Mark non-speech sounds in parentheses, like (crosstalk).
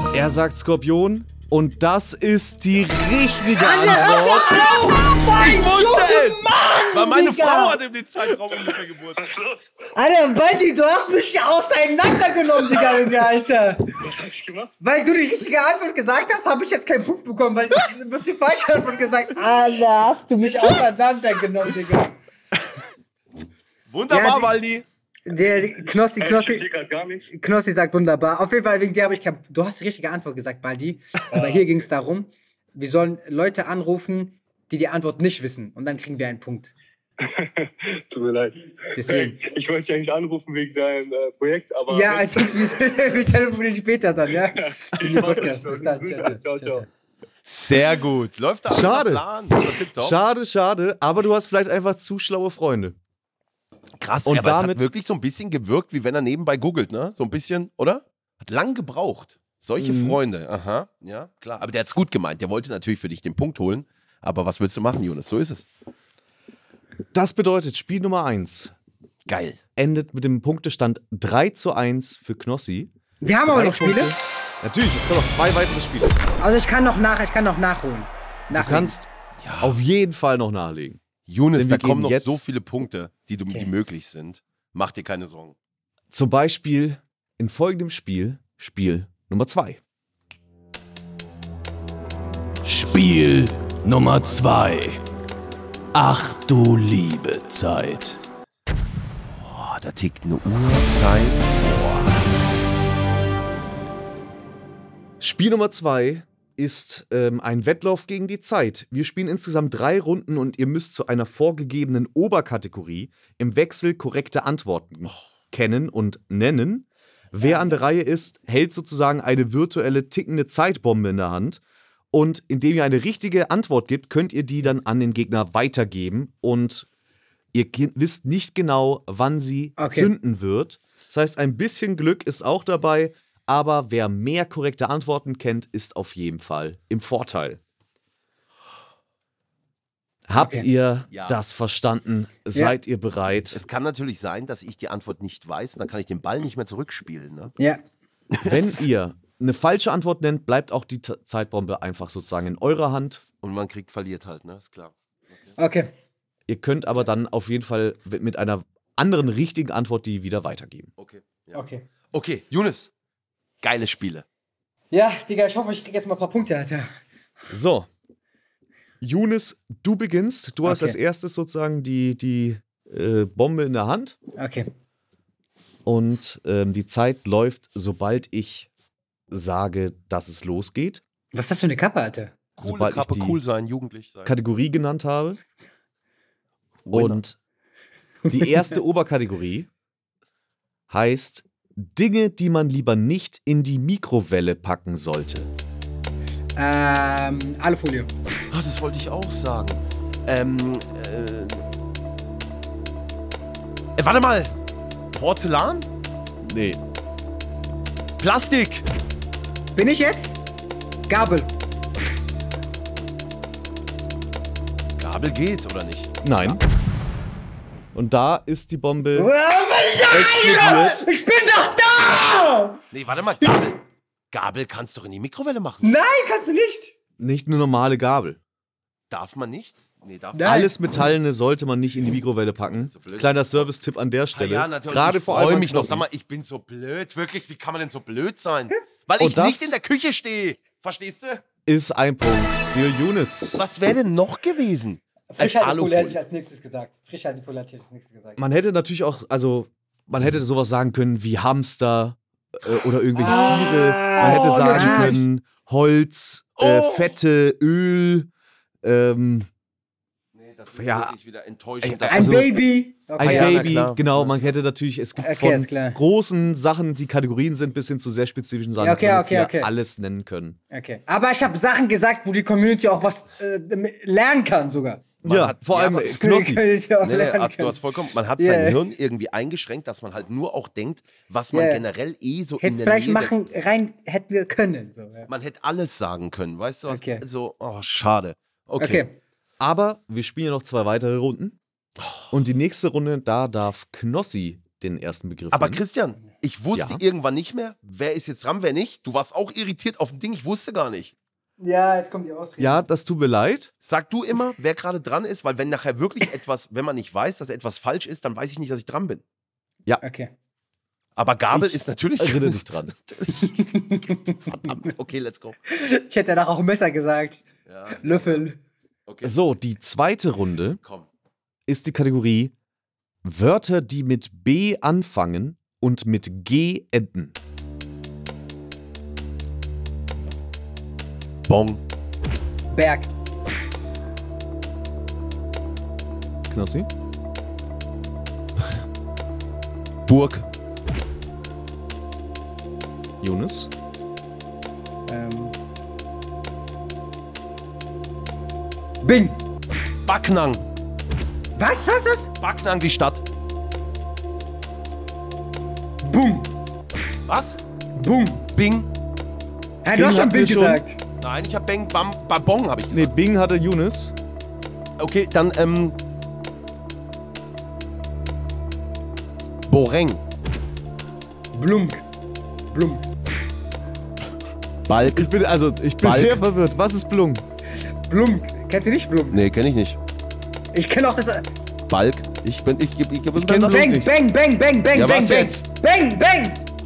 Er sagt Skorpion und das ist die richtige Oh Antwort. Ich wusste es! Weil meine Digga. Frau hat in dem Zeitraum ungefähr Geburt. Alter, Baldi, du hast mich ja auseinandergenommen, Digga, Junge, Alter. Hab ich gemacht? Weil du die richtige Antwort gesagt hast, habe ich jetzt keinen Punkt bekommen, weil ich ein bisschen falsche Antwort gesagt Alter, hast du mich auseinandergenommen, Digga. Wunderbar, Ja, die- Waldi. Der Knossi, Ey, ich verstehe Knossi, gerade gar nichts. Knossi sagt wunderbar. Auf jeden Fall, wegen dir habe ich kein. Du hast die richtige Antwort gesagt, Baldi. Aber hier ging es darum, wir sollen Leute anrufen, die die Antwort nicht wissen. Und dann kriegen wir einen Punkt. (laughs) Tut mir leid. Deswegen. Ich wollte dich eigentlich anrufen wegen deinem äh, Projekt, aber. Ja, also wir, (laughs) wir telefonieren später dann, (laughs) ja? In dem mach das Podcast. schon. Bis dann. Grüße. Ciao, ciao, Ciao, ciao. ciao. Sehr gut. Läuft da alles Schade. nach Plan. Das war tipptopp. Schade, schade, aber du hast vielleicht einfach zu schlaue Freunde. Krass, Und und aber es damit- hat wirklich so ein bisschen gewirkt, wie wenn er nebenbei googelt, ne? So ein bisschen, oder? Hat lang gebraucht. Solche Mhm. Freunde, aha, ja, klar. Aber der hat's gut gemeint. Der wollte natürlich für dich den Punkt holen. Aber was willst du machen, Jonas? So ist es. Das bedeutet, Spiel Nummer 1 Geil. endet mit dem Punktestand 3 zu 1 für Knossi. Wir haben aber noch Spiele. Natürlich, es kommen noch zwei weitere Spiele. Also ich kann noch nach, ich kann noch nachholen. Nachholen. Du kannst auf jeden Fall noch nachlegen. Jonas, Denn da wir gehen kommen noch jetzt- so viele Punkte, die, du, die möglich sind. Mach dir keine Sorgen. Zum Beispiel in folgendem Spiel, Spiel Nummer 2. Spiel Nummer 2. Ach du liebe Zeit. Oh, Boah, da tickt eine Uhrzeit. Spiel Nummer 2 ist ähm, ein Wettlauf gegen die Zeit. Wir spielen insgesamt drei Runden und ihr müsst zu einer vorgegebenen Oberkategorie im Wechsel korrekte Antworten kennen und nennen. Wer an der Reihe ist, hält sozusagen eine virtuelle tickende Zeitbombe in der Hand. Und indem ihr eine richtige Antwort gibt, könnt ihr die dann an den Gegner weitergeben. Und ihr ge- wisst nicht genau, wann sie Okay. zünden wird. Das heißt, ein bisschen Glück ist auch dabei. Aber wer mehr korrekte Antworten kennt, ist auf jeden Fall im Vorteil. Habt Okay. ihr Ja. das verstanden? Seid ihr bereit? Es kann natürlich sein, dass ich die Antwort nicht weiß und dann kann ich den Ball nicht mehr zurückspielen. Ne? Ja. Wenn ihr eine falsche Antwort nennt, bleibt auch die T- Zeitbombe einfach sozusagen in eurer Hand. Und man kriegt verliert halt, ne? Ist klar. Okay. Ihr könnt aber dann auf jeden Fall mit einer anderen richtigen Antwort die wieder weitergeben. Okay. Ja. Okay. Okay, Jonas. Geile Spiele. Ja, Digga, ich hoffe, ich krieg jetzt mal ein paar Punkte, Alter. So. Younes, du beginnst. Du hast Okay. als erstes sozusagen die, die äh, Bombe in der Hand. Okay. Und ähm, die Zeit läuft, sobald ich sage, dass es losgeht. Was ist das für eine Kappe, Alter? Coole Sobald ich Kappe, die- cool sein, jugendlich sein. Kategorie genannt habe. Winner. Und die (laughs) erste Oberkategorie heißt Dinge, die man lieber nicht in die Mikrowelle packen sollte. Ähm, Alufolie. Ah, das wollte ich auch sagen. Ähm, äh, äh, Warte mal. Porzellan? Nee. Plastik? Bin ich jetzt? Gabel. Gabel geht, oder nicht? Nein. Und da ist die Oh, Bombe. Explodiert. Ich bin doch da! Nee, warte mal. Gabel. Gabel kannst du doch in die Mikrowelle machen. Nein, kannst du nicht! Nicht eine normale Gabel. Darf man nicht? Nee, darf Nein. man Alles Metallene sollte man nicht in die Mikrowelle packen. So blöd. Kleiner Service-Tipp an der Ah, Stelle. ja, natürlich. Gerade ich vor allem. freue an mich noch. Sag Knochen. mal, ich bin so blöd. Wirklich, wie kann man denn so blöd Hm? sein? Weil Und ich das- nicht in der Küche stehe. Verstehst du? Ist ein Punkt für Younes. Was wäre denn noch gewesen? Frischhaltefolie hätte Alufolie. ich halt- als nächstes gesagt. Frischhaltefolie hätte ich als nächstes gesagt. Man hätte natürlich auch, also, man hätte sowas sagen können wie Hamster äh, oder irgendwelche Ah, Tiere. Man hätte oh, sagen natürlich. Oh. können Holz, äh, Fette, Öl, ähm, Nee, das ist Ja. wirklich wieder enttäuschend. Ey, dass Ein also- man- Baby. ein Ah ja, na Baby. klar. Genau, man hätte natürlich, es gibt Okay, von ist klar. großen Sachen, die Kategorien sind, bis hin zu sehr spezifischen Sachen, Ja, okay, die man jetzt okay, hier okay. alles nennen können. Okay. Aber ich habe Sachen gesagt, wo die Community auch was äh, lernen kann sogar. ja, hat- vor ja, allem aber- äh, Knossi. (laughs) Die Community auch Nee, nee, lernen ab- du kann. hast vollkommen, man hat Ja, sein ja. Hirn irgendwie eingeschränkt, dass man halt nur auch denkt, was man Ja, ja. generell eh so in Hätte der vielleicht Nähe machen, rein hätten wir können. So, ja. Man hätte alles sagen können, weißt du was? Okay. So, oh, schade. Okay. okay. Aber wir spielen ja noch zwei weitere Runden. Und die nächste Runde, da darf Knossi den ersten Begriff Aber nennen. Christian, ich wusste Ja. irgendwann nicht mehr, wer ist jetzt dran, wer nicht. Du warst auch irritiert auf dem Ding, ich wusste gar nicht. Ja, jetzt kommt die Ausrede. Ja, das tut mir leid. Sag du (laughs) immer, wer gerade dran ist, weil wenn nachher wirklich etwas, wenn man nicht weiß, dass etwas falsch ist, dann weiß ich nicht, dass ich dran bin. Okay. Aber Gabel Ich ist natürlich. erinnere dich dran. (laughs) Verdammt. Okay, let's go. Ich hätte danach auch Messer gesagt. Ja, Löffel. okay. So, die zweite Runde Komm. ist die Kategorie Wörter, die mit B anfangen und mit G enden. Bong. Berg. Knossi? Burg. Jonas? Ähm. Bing. Backnang. Was, was, was? Backnang, die Stadt. Boom. Was? Boom. Bing. Ja, du hast schon hatten Bing wir schon. gesagt. Nein, ich hab Bang, Bam, Babong, habe ich Nee, gesagt. Bing hatte Jonas. Okay, dann, ähm. Boreng. Blunk. Blunk. Balk. Ich bin also, ich bin Balk. sehr verwirrt. Was ist Blung? Blunk. Kennst du nicht Blunk? Nee, kenne ich nicht. Ich kenne auch das. äh, Balk. Ich bin, ich gebe, ich gebe, kenn Blum Bang, nicht. bang, bang, bang, bang, Ja, bang, was bang. jetzt? Bang, bang,